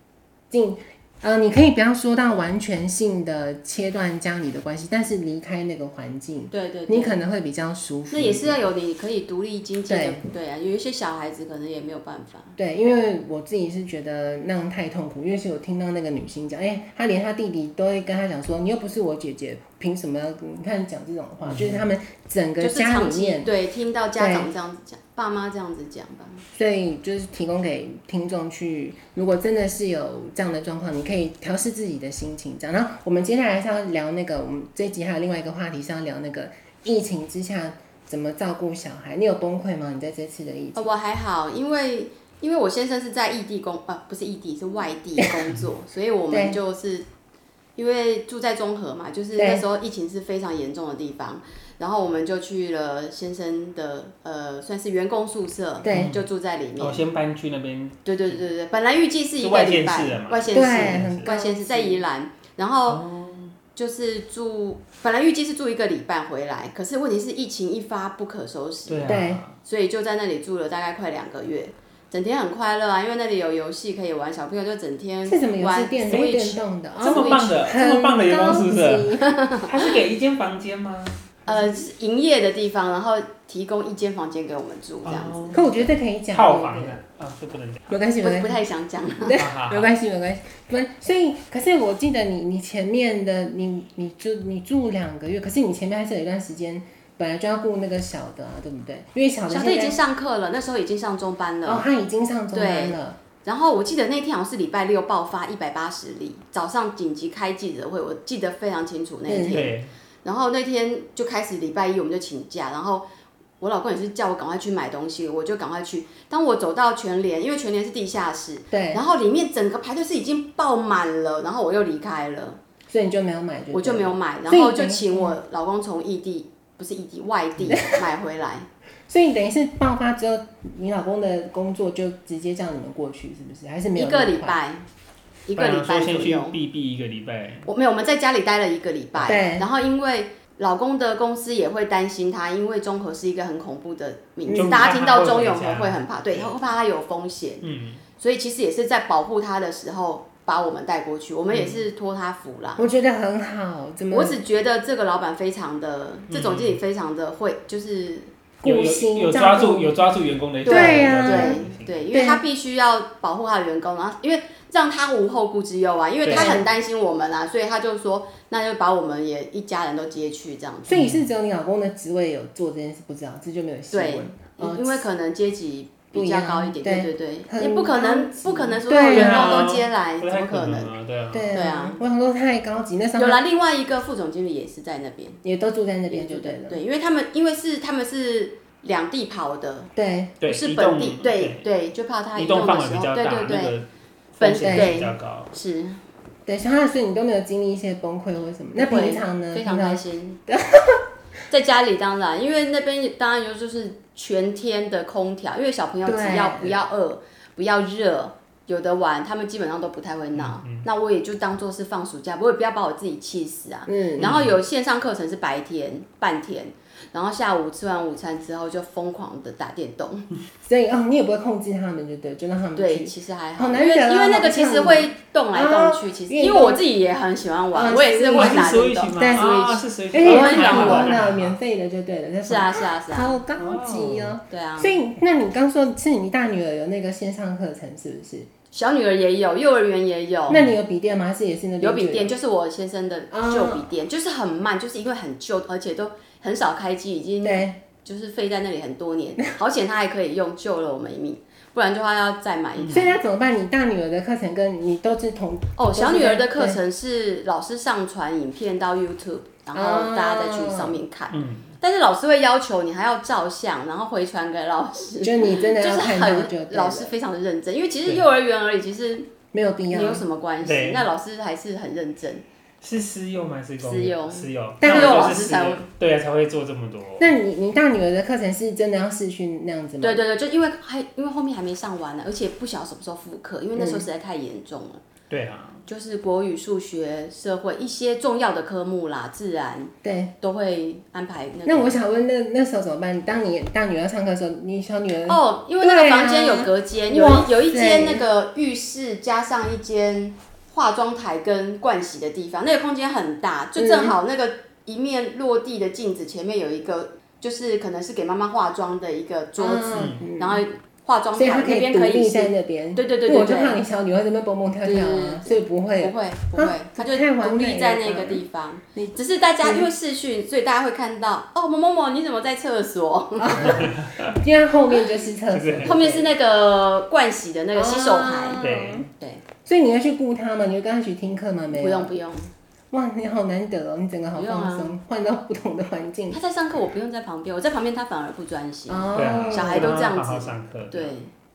进。呃，你可以不要说到完全性的切断家里的关系，但是离开那个环境，对对对你。可能会比较舒服。那也是要有你可以独立经济的对，对啊，有一些小孩子可能也没有办法，对，因为我自己是觉得那样太痛苦，因为是我听到那个女星讲，哎、她连她弟弟都会跟她讲说，你又不是我姐姐，凭什么要你看讲这种话？就是他们整就个是家长里面期，对听到家长这样子讲，爸妈这样子讲吧，所以就是提供给听众去，如果真的是有这样的状况，你可以调试自己的心情。这样，然后我们接下来是要聊那个，我们这一集还有另外一个话题是要聊那个疫情之下怎么照顾小孩。你有崩溃吗？你在这次的疫情？哦，我还好，因为因为我先生是在异地工，呃，不是异地，是外地工作，所以我们就是因为住在中和嘛，就是那对时候疫情是非常严重的地方，然后我们就去了先生的呃，算是员工宿舍，对，就住在里面。我哦先搬去那边，对对对对对，本来预计是一是个外礼县拜市的，嘛外县对，市，很高外县市在宜兰，然后哦就是住，本来预计是住一个礼拜回来，可是问题是疫情一发不可收拾，对啊，对所以就在那里住了大概快两个月，整天很快乐啊，因为那里有游戏可以玩，小朋友就整天是什么游戏玩电所以电动的？哦这么棒的，这么棒的员工宿舍，很高级他是给一间房间吗？呃是营业的地方，然后提供一间房间给我们住这样子，哦可我觉得这可以讲，套房的啊，这不能啊没关系，没不关不系。太想讲。讲。 好好没关系，没关系。不，所以可是我记得你，你前面的你，你住你住两个月，可是你前面还是有一段时间，本来就要顾那个小的啊，对不对？因为小的小现的已在经上课了，那时候已经上中班了。哦，他已经上中班了，然后我记得那天好像是礼拜六爆发一百八十例，早上紧急开记者会，我记得非常清楚那一天。对，然后那天就开始礼拜一我们就请假，然后我老公也是叫我赶快去买东西，我就赶快去。当我走到全联，因为全联是地下室，对，然后里面整个排队是已经爆满了，然后我又离开了，所以你就没有买，对我不对就没有买，然所以后你就请我老公从异地，不是异地，外地 买回来。所以你等于是爆发之后，你老公的工作就直接叫你们过去，是不是？还是没有一个那么礼快？拜，一个本来礼说拜左先去右。避避一个礼拜，我没有，我们在家里待了一个礼拜。啊对然后因为老公的公司也会担心他，因为中和是一个很恐怖的名字，嗯大家听到中中和永这和样会很怕，对，他会怕他有风险，嗯，所以其实也是在保护他的时候把我们带过去，我们也是托他福啦。我觉得很好，怎我么只觉得这个老板非常的，这总经理非常的会，就是有顾有心有照抓顾住有抓住员工的对啊对对，因为对他必须要保护他的员工，然后因为让他无后顾之忧啊，因为他对很担心我们啊，所以他就说，那就把我们也一家人都接去这样子。所以是只有你老公的职位有做这件事，不知道这就没有新闻对。哦因为可能阶级比较高一点，不一样对对对，很也不可能高级啊不可能所有员工都接来，不怎太么可能？能啊，对啊，对对啊啊，我想说太高级，那时候有啦，另外一个副总经理也是在那边，也都住在那边也就住在对了。对，因为他们因为是他们是两地跑的，对，对，不是移本动地，对对，就怕他移移动动范的围时比候，较对大，哦对那对，个风险对比较高，是对，所以所以你都没有经历一些崩溃或什么。那平常呢？非常平常开心。在家里当然，因为那边当然有就是全天的空调，因为小朋友只要对不要饿、不要热，有的玩，他们基本上都不太会闹。那我也就当做是放暑假，我也不要把我自己气死啊。嗯，然后有线上课程是白天半天，然后下午吃完午餐之后就疯狂的打电动。所以哦，你也不会控制他们，就对，就让他们对，去。其实还好好，因难为得啊因为那好个其实像会动来动去，啊其实运因为动我自己也很喜欢玩，啊我也是对会我哇打哎是电 Switch 动。吗？对哎啊， Switch 是 Switch，而且我还很喜欢老玩公的啊免费的就对了，那是啊是啊是啊，好高级哦。对啊。所以，那你刚说是你大女儿有那个线上课程，是不是？小女儿也有，幼儿园也有，那你有笔电吗？还是也是那边有笔就电，？就是我先生的哦旧笔电，就是很慢，就是因为很旧，而且都很少开机，已经对，就是废在那里很多 年。好险他还可以用，救了我们一命，不然的话要再买一台。所以那怎么办？你大女儿的课程跟你都是同哦，小女儿的课程是老师上传影片到 YouTube，然啊后大家再去上面看。嗯，但是老师会要求你还要照相，然后回传给老师， 就你真的就要是看到就很对老了师非常的认真，因为其实对幼儿园而已，其实没有必没要，有什么关系对。那老师还是很认真。是私幼吗？还是公私幼私幼，但那我老就师是私才幼对啊，才会做这么多。那你你大女儿的课程是真的要试训那样子吗？对对对，就因为还因为后面还没上完呢，而且不晓得什么时候复课，因为那时候实在太严重嗯了，对啊，就是国语、数学、社会一些重要的科目啦，自然对。都会安排那个。那我想问，那那时候怎么办？当你大女儿上课的时候，你小女儿哦，因为那个对啊房间有隔间，有哇一有一间塞那个浴室加上一间化妆台跟盥洗的地方，那个空间很大，嗯就正好那个一面落地的镜子前面有一个，就是可能是给妈妈化妆的一个桌子，嗯然后化妆所以她台可那以边独可以立是在那边。对对对因为我对就对怕你小女儿在那边蹦蹦跳跳啊，所以不会。啊不会不会，他就独立在那嗯个地方。只是大家因为视讯，所以大家会看到哦，某某某，你怎么在厕所？因为她后面就是厕所对，后面是那个盥洗的那个洗手台。哦对，对，所以你要去顾她吗？你会跟她一起听课吗？没有。不用。不用，哇，你好难得哦，你整个好不用啊放松，换到不同的环境。他在上课，我不用在旁边，我在旁边他反而不专心。哦对啊，小孩都这样子好好上课。对，